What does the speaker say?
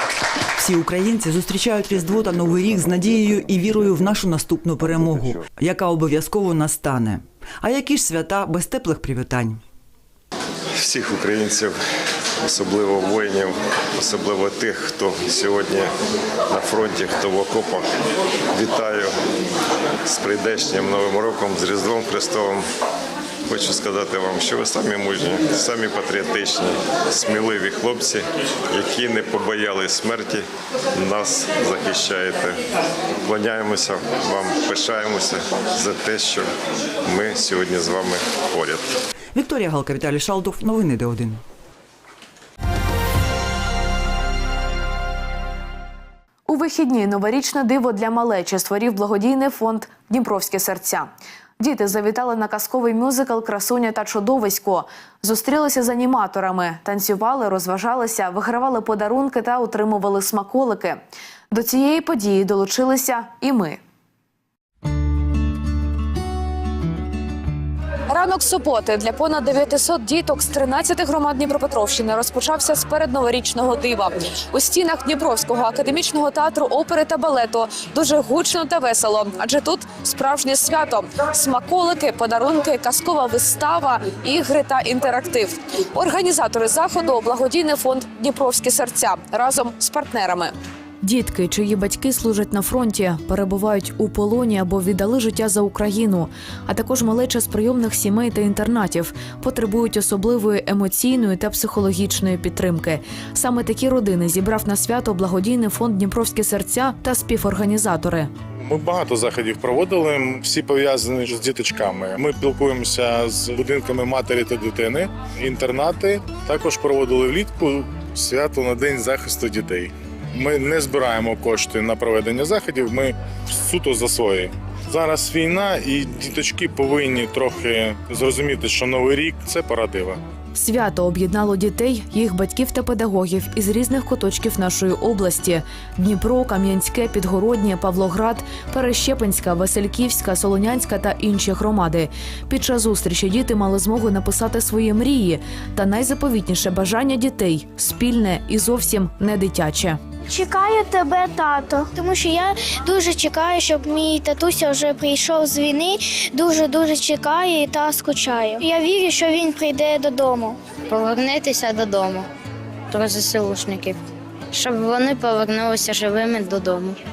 Всі українці зустрічають Різдво та Новий рік з надією і вірою в нашу наступну перемогу, яка обов'язково настане. А які ж свята без теплих привітань? всіх українців, особливо воїнів, особливо тих, хто сьогодні на фронті, хто в окопах. Вітаю з прийдешнім Новим роком, з Різдвом Христовим. Хочу сказати вам, що ви самі мужні, самі патріотичні, сміливі хлопці, які не побоялись смерті, нас захищаєте. Клоняємося вам, пишаємося за те, що ми сьогодні з вами поряд. Вікторія Галка, Віталій Шалдов, новини Д1. У вихідні новорічне диво для малечі створив благодійний фонд Дніпровські серця. Діти завітали на казковий мюзикл Красуня та чудовисько. Зустрілися з аніматорами, танцювали, розважалися, вигравали подарунки та отримували смаколики. До цієї події долучилися і ми. Ранок суботи для понад 900 діток з 13 громад Дніпропетровщини розпочався з передноворічного дива. У стінах Дніпровського академічного театру опери та балету дуже гучно та весело, адже тут справжнє свято: смаколики, подарунки, казкова вистава, ігри та інтерактив. Організатори заходу благодійний фонд Дніпровські серця разом з партнерами. Дітки, чиї батьки служать на фронті, перебувають у полоні або віддали життя за Україну, а також малеча з прийомних сімей та інтернатів потребують особливої емоційної та психологічної підтримки. Саме такі родини зібрав на свято благодійний фонд Дніпровські серця та співорганізатори. Ми багато заходів проводили, всі пов'язані з діточками. Ми спілкуємося з будинками матері та дитини, інтернати. Також проводили влітку свято на день захисту дітей. Ми не збираємо кошти на проведення заходів. Ми суто за свої. Зараз війна, і діточки повинні трохи зрозуміти, що новий рік це пора дива. Свято об'єднало дітей, їх батьків та педагогів із різних куточків нашої області: Дніпро, Кам'янське, Підгороднє, Павлоград, Перещепинська, Васильківська, Солонянська та інші громади. Під час зустрічі діти мали змогу написати свої мрії та найзаповітніше бажання дітей спільне і зовсім не дитяче. Чекаю тебе, тато, тому що я дуже чекаю, щоб мій татуся вже прийшов з війни. Дуже дуже чекаю та скучаю. Я вірю, що він прийде додому. Повернутися додому до заселушників, щоб вони повернулися живими додому.